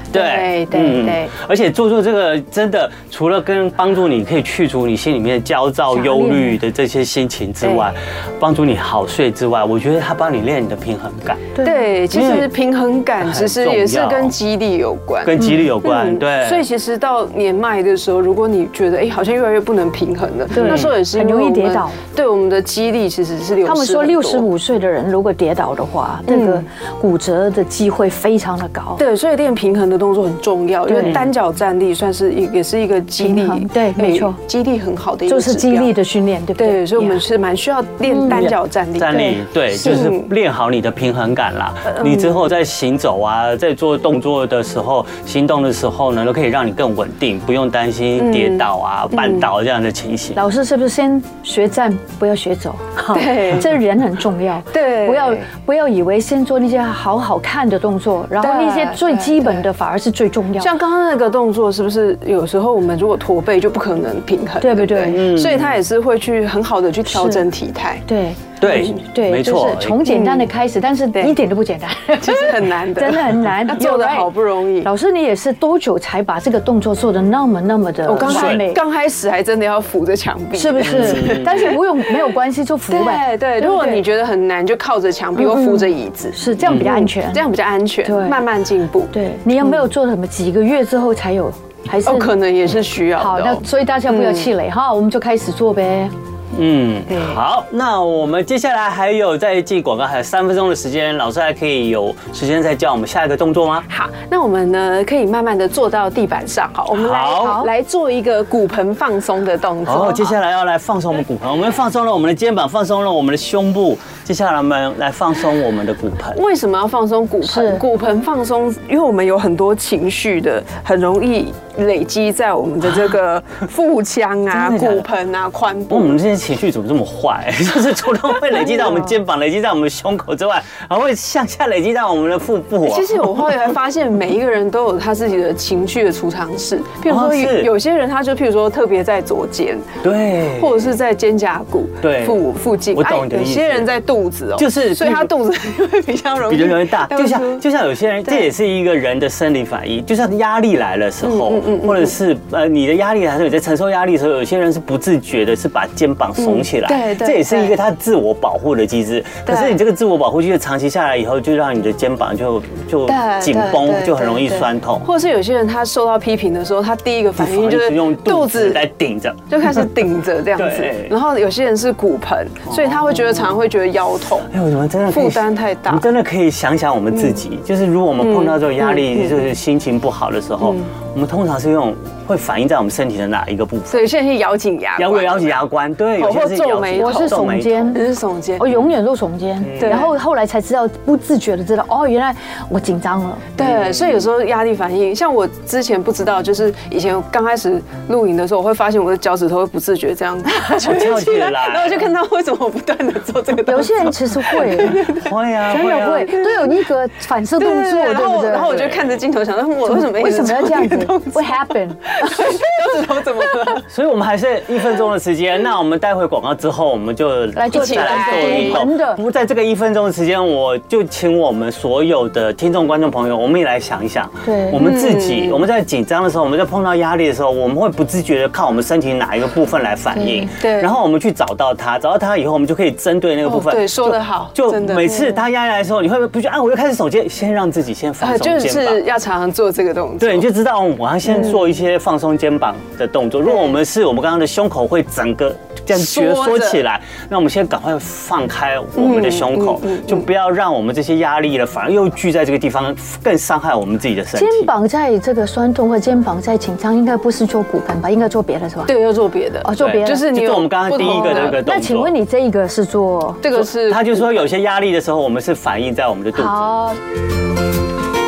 对嗯对对对，而且做做这个真的，除了跟帮助你可以去除你心里面焦躁、杂念忧虑的这些心情之外，帮助你好睡之外，我觉得它帮你练你的平衡感，对，其因为实平衡感其实也是很重要跟肌力有关。跟肌力有关。嗯对，所以其实到年迈的时候，如果你觉得哎、诶好像越来越不能平衡了，对那时候也是很容易因为我们跌倒。对我们的肌力其实是流失他们说很多嗯六十。五岁的人如果跌倒的话，那个骨折的机会非常的高。对，所以练平衡的动作很重要，因对为单脚站立算是一也是一个肌平衡力，对诶没错肌力很好的一个就是指肌标力。的嗯训练，对不对？对，所以我们 Yeah 是蛮需要练单脚站立的。站立，对，就是呃嗯练好你的平衡感啦。你之后在行走啊，在做动作的时候、行动的时候呢，都可以让你更稳定，不用担心跌倒啊、绊倒这样的情形。老师是不是先学站，不要学走？哈对哦 这人很重要。对不要不要以为先做那些好好看的动作，然后对那些最对基本的对反而是最重要。像刚刚那个动作，是不是有时候我们如果驼背就不可能平衡，对不对对？所以他也是会去很好的去调整体态，对对对，没就错是。从简单的开始，但是对一点都不 简单，其实很难 的，真的很难要。做的 You're right 好不容易。老师，你也是多久才把这个动作做的那么那么的我刚完开美？刚开始还真的要扶着墙壁，是不是？嗯但是不用没有关系，就扶呗。对对，不如果你觉得很难，就靠着墙壁或扶着椅子，嗯嗯是这样比较安全，这样比较安全对，慢慢进步。对你有没有做什么几个月之后才有？还是哦，可能也是需要好，的那哦。所以大家不要气馁哈，我们就开始做呗。嗯，好，那我们接下来还有在进广告，还有三分钟的时间，老师还可以有时间再教我们下一个动作吗？好，那我们呢可以慢慢的坐到地板上，好，我们来好来做一个骨盆放松的动作。哦，接下来要来放松我们骨盆，我们放松了我们的肩膀，放松了我们的胸部，接下来我们来放松我们的骨盆。为什么要放松骨是盆？骨盆放松，因为我们有很多情绪的，很容易累积在我们的这个腹腔啊、 真的假嗯的骨盆啊、髋我部。们这些情绪怎么这么坏？ 就是除了会累积到我们肩膀、累积到我们胸口之外，还会向下累积到我们的腹部、啊。 其实我后来发现，每一个人都有他自己的情绪的储藏室。譬如哦说，是有有些人他就譬如说特别在左肩，对，或者是在肩胛骨对附附近。我懂哎你的有意思些人在肚子哦，就是所以譬他如肚子 会比较容易比较容易大，带就不像出就像有些人，这对也是一个人的生理反应，就像压力来的时嗯候，或者是呃你的压力来的时候，你在承受压力的时候，有些人是不自觉的，是把肩膀耸起来，嗯对对这也是一个他自我保护的机制。可对是你这个自我保护机制长期下来以后，就让你的肩膀就就对紧对绷，对就很容易对对酸痛，或是有些人他受到批评的时候，他第一个反应就是用肚肚子子来顶着。就开始顶着这样子对，然后有些人是骨盆，所以他会觉得常常会觉得腰痛。哎，我们真的可以负担太大我嗯们真的可以想想我们自己，就是如果我们碰到这种压力，就是心情不好的时候，我们通常是用会反映在我们身体的哪一个部分？所以现在是咬紧牙咬关，咬起牙关，对，有哦些是或皱咬眉紧头我是皱眉耸头肩你。是耸肩我。哦永远都耸肩，对然后后来才知道，不自觉的知道，哦，原来我紧张 了。对，所以有时候压力反应，像我之前不知道，就是以前刚开始露营的时候，我会发现我的脚趾头会不自觉 这样翘起来然后我就看到为什么我不断的做这个动作，有些人其实会，真会啊，的会， 都有一个反射动对作，然对后不我对？然后我就看着镜头想，说我为什么一为直什么要这样子做个动作？What happened？脚趾头怎么 了？所以我们还剩一分钟的时 间，那我们待会广告之后，我们就来做一起起来做运动真的不过在这个一分钟的时间，我就请我们所有的听众、观众朋友，我们也来想一想，对我们自嗯己，我们在紧张的时候，我们在碰到压力的时候，我们会不自觉的看我们身体哪一个部分来反应，对对然后我们去找到它，找到它以后，我们就可以针对那个部分。哦对说得好就就真的每次它压力来的时候，你会不觉得啊，我又开始手肩，先让自己先放啊，松就肩膀是。要常常做这个动作。对，你就知道我要先做一些放松肩膀的动作。如果我们是我们刚刚的胸口会整个这样缩蜷着缩起来，那我们先赶快放开我们的胸口，就不要让我们这些压力了，反而又聚在这个地方，更伤害我们自己的身体。肩膀在这个酸痛或肩膀在紧张，应该不是做骨盆吧？应该做别的是吧？对，要做别的哦，做别的。就就是你有做我们刚刚第一个不同那的个动作。那请问你这一个是做？这个是他就说有些压力的时候，我们是反映在我们的肚子。好，